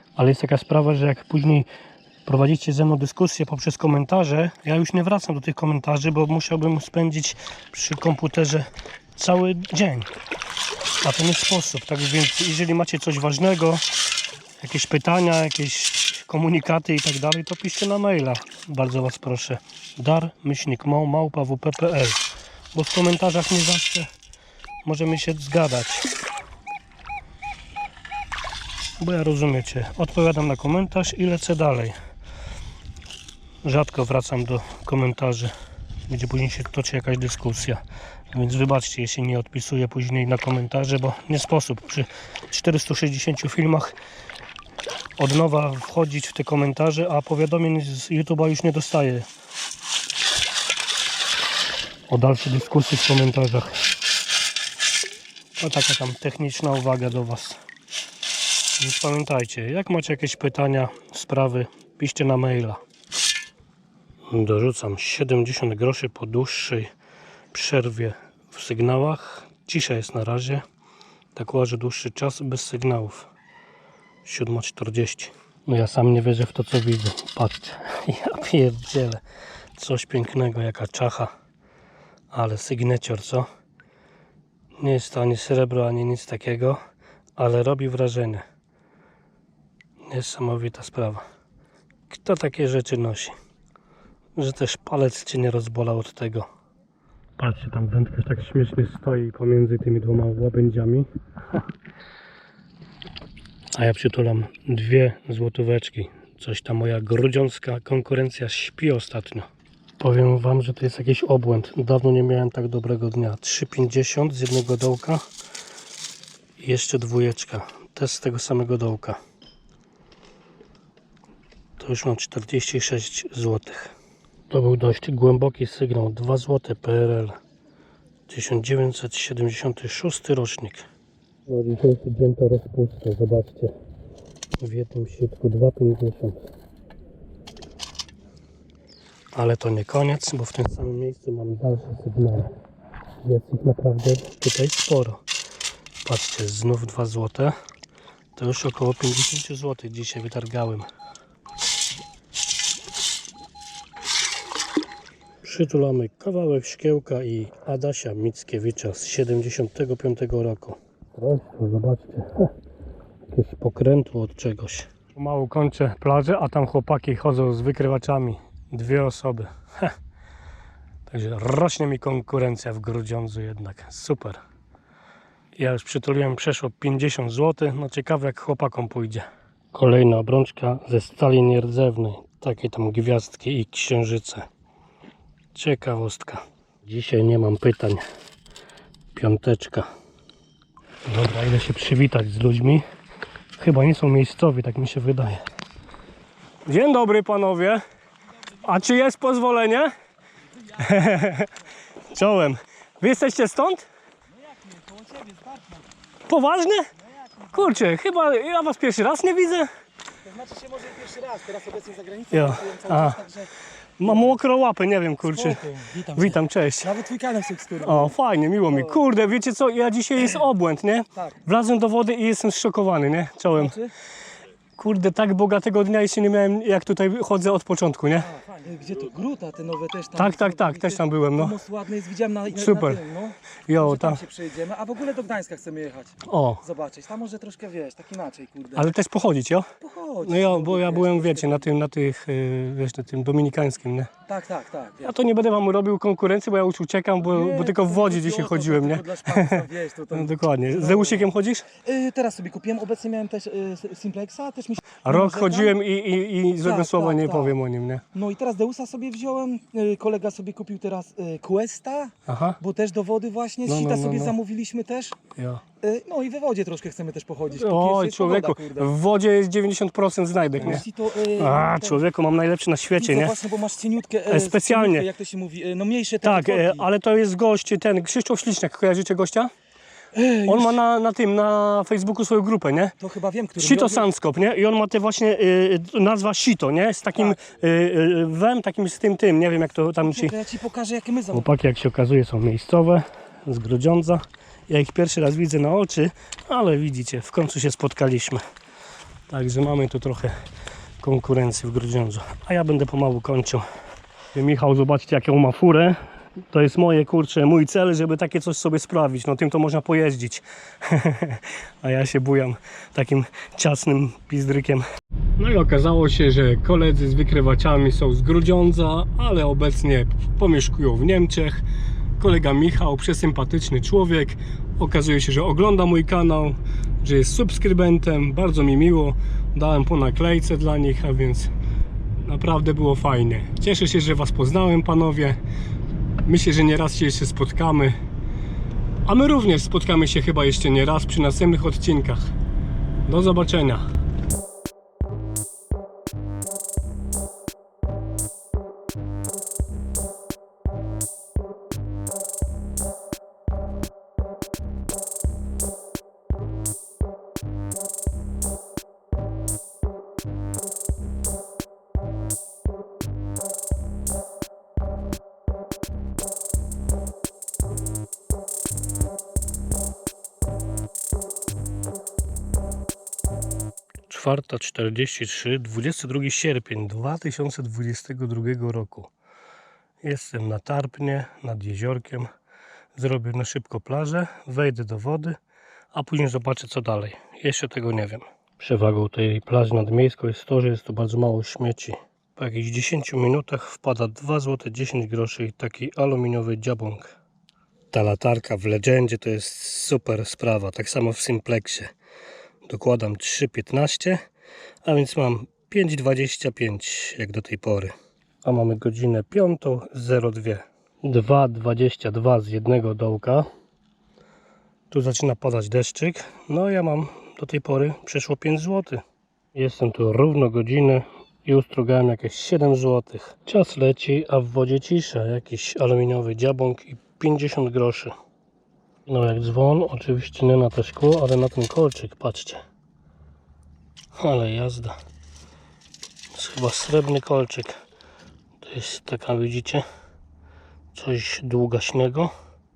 ale jest taka sprawa, że jak później prowadzicie ze mną dyskusję poprzez komentarze, ja już nie wracam do tych komentarzy, bo musiałbym spędzić przy komputerze cały dzień. A to nie sposób. Tak więc, jeżeli macie coś ważnego, jakieś pytania, jakieś komunikaty i tak dalej, to piszcie na maila. Bardzo Was proszę. dar myślnik małpa wp.pl bo w komentarzach nie zawsze możemy się zgadać. Bo ja rozumiecie, odpowiadam na komentarz i lecę dalej. Rzadko wracam do komentarzy, gdzie później się toczy jakaś dyskusja. Więc wybaczcie, jeśli nie odpisuję później na komentarze, bo nie sposób. Przy 460 filmach od nowa wchodzić w te komentarze, a powiadomień z YouTube'a już nie dostaję o dalszej dyskusji w komentarzach. No taka tam techniczna uwaga do Was. Więc pamiętajcie, jak macie jakieś pytania, sprawy, piszcie na maila. Dorzucam 70 groszy po dłuższej przerwie w sygnałach. Cisza jest na razie. Tak łażę dłuższy czas bez sygnałów. 7.40. No ja sam nie wierzę w to co widzę. Patrzcie. Ja pierdzielę. Coś pięknego, jaka czacha. Ale sygnecior, co? Nie jest to ani srebro, ani nic takiego, ale robi wrażenie. Niesamowita sprawa. Kto takie rzeczy nosi? Że też palec cię nie rozbolał od tego. Patrzcie, tam wędkarz tak śmiesznie stoi pomiędzy tymi dwoma łabędziami. A ja przytulam dwie złotóweczki. Coś ta moja grudziącka konkurencja śpi ostatnio. Powiem wam, że to jest jakiś obłęd. Dawno nie miałem tak dobrego dnia. 3,50 z jednego dołka i jeszcze dwójeczka. Też z tego samego dołka. To już mam 46 zł. To był dość głęboki sygnał. 2 zł PRL. 1976 rocznik. No dzisiejszy dzień to rozpustę, zobaczcie. W jednym sitku 2,50. Ale to nie koniec, bo w tym samym miejscu mam dalsze sygnały. Jest ich naprawdę tutaj sporo. Patrzcie, znów 2 zł. To już około 50 zł dzisiaj wytargałem. Przytulamy kawałek szkiełka i Adasia Mickiewicza z 75 roku. Proszę, zobaczcie. Jakieś pokrętło od czegoś. Pomału kończę plażę, a tam chłopaki chodzą z wykrywaczami. Dwie osoby. Także rośnie mi konkurencja w Grudziądzu jednak. Super. Ja już przytuliłem przeszło 50 zł. No ciekawe jak chłopakom pójdzie. Kolejna obrączka ze stali nierdzewnej. Takie tam gwiazdki i księżyce. Ciekawostka. Dzisiaj nie mam pytań. Piąteczka. Dobra, idę się przywitać z ludźmi. Chyba nie są miejscowi, tak mi się wydaje. Dzień dobry panowie. A czy jest pozwolenie? Czołem. Wy jesteście stąd? Poważnie? Kurczę, chyba ja was pierwszy raz nie widzę. To znaczy się może pierwszy raz, teraz obecnie za granicą Jo. cały czas, także Mam mokro łapy, nie wiem, kurczę. witam, Witam, cześć. Nawet kanał sobie skóry. O, fajnie, miło mi. Kurde, wiecie co, ja dzisiaj jest obłęd, nie? Tak. Wlazłem do wody i jestem zszokowany, nie? Czołem. Znaczy? Kurde, tak bogatego dnia jeszcze nie miałem, jak tutaj chodzę od początku, nie? Gdzie to? Gruta te nowe też tam. Tak, tak, tak, też tam byłem, no. Most ładny jest, widziałem na, na, Super. na tym, no. Jo, Może tam tam. się przejedziemy, a w ogóle do Gdańska chcemy jechać. O, Zobaczyć, tam może troszkę, wiesz, tak inaczej, kurde. ale też pochodzić, jo? Pochodź. No jo, bo ja wiesz, byłem, wiecie, na tym, na tych, yy, wiesz, na tym dominikańskim, nie? Tak, tak, tak. Ja to nie będę wam robił konkurencji, bo ja już uciekam, bo, bo tylko w wodzie dzisiaj chodziłem, nie? No, dokładnie. Z Zeusikiem chodzisz? Y, teraz sobie kupiłem, obecnie miałem też y, Simplexa, też nie rok chodziłem i, i, i złego Tak, słowa tak, nie tak. powiem o nim, nie? No i teraz Deusa sobie wziąłem, y, kolega sobie kupił teraz y, Questa, Aha, bo też do wody właśnie, No, no, sita no, sobie no. zamówiliśmy też. jo. Y, No i we wodzie troszkę chcemy też pochodzić. póki Oj, człowieku, kurde. w wodzie jest 90% znajdek, nie? No, sito, y, A, te- człowieku, mam najlepszy na świecie, widzę nie? właśnie, bo masz cieniutkie, E, e, specjalnie. cieniutkie, jak to się mówi, e, no mniejsze te Tak, e, ale to jest gość, ten Krzysztof Śliczniak, kojarzycie gościa? Ej, On już- ma na, na tym, na Facebooku swoją grupę, nie? To chyba wiem, który... Sito Sandskop, nie? I on ma te właśnie, y, nazwa Sito, nie? Z takim Tak. y, y, wem, takim z tym, tym, nie wiem jak to tam. To ja ci pokażę, jakie my zamówiliśmy. Chłopaki, jak się okazuje, są miejscowe, z Grudziądza. Ja ich pierwszy raz widzę na oczy, ale widzicie, w końcu się spotkaliśmy. Także mamy tu trochę konkurencji w Grudziądzu. A ja będę pomału kończył. Michał, zobaczcie jaką ma furę. To jest moje, kurczę, mój cel, żeby takie coś sobie sprawić. No tym to można pojeździć. A ja się bujam takim ciasnym pizdrykiem. No i okazało się, że koledzy z wykrywaczami są z Grudziądza, ale obecnie pomieszkują w Niemczech. Kolega Michał, przesympatyczny człowiek. Okazuje się, że ogląda mój kanał, że jest subskrybentem. Bardzo mi miło. Dałem po naklejce dla nich, a więc naprawdę było fajnie. Cieszę się, że Was poznałem, panowie. Myślę, że nieraz się jeszcze spotkamy. A my również spotkamy się chyba jeszcze nie raz przy następnych odcinkach. Do zobaczenia. 4.43, 22 sierpień 2022 roku. Jestem na Tarpnie, nad jeziorkiem. Zrobię na szybko plażę, wejdę do wody, a później zobaczę co dalej. Jeszcze tego nie wiem. Przewagą tej plaży nadmiejskiej jest to, że jest tu bardzo mało śmieci. Po jakichś 10 minutach wpada 2 zł 10 groszy taki aluminiowy dziabąk. Ta latarka w Legendzie to jest super sprawa, tak samo w Simplexie. Dokładam 3,15, a więc mam 5,25 jak do tej pory. A mamy godzinę 5.02. 2,22 z jednego dołka. Tu zaczyna padać deszczyk. No ja mam do tej pory przeszło 5 zł. Jestem tu równo godzinę i ustrugałem jakieś 7 zł. Czas leci, a w wodzie cisza. Jakiś aluminiowy dziabąk i 50 groszy. No jak dzwon, oczywiście nie na te szkło, ale na ten kolczyk, patrzcie. Ale jazda. To jest chyba srebrny kolczyk. To jest taka, widzicie, coś długaśnego.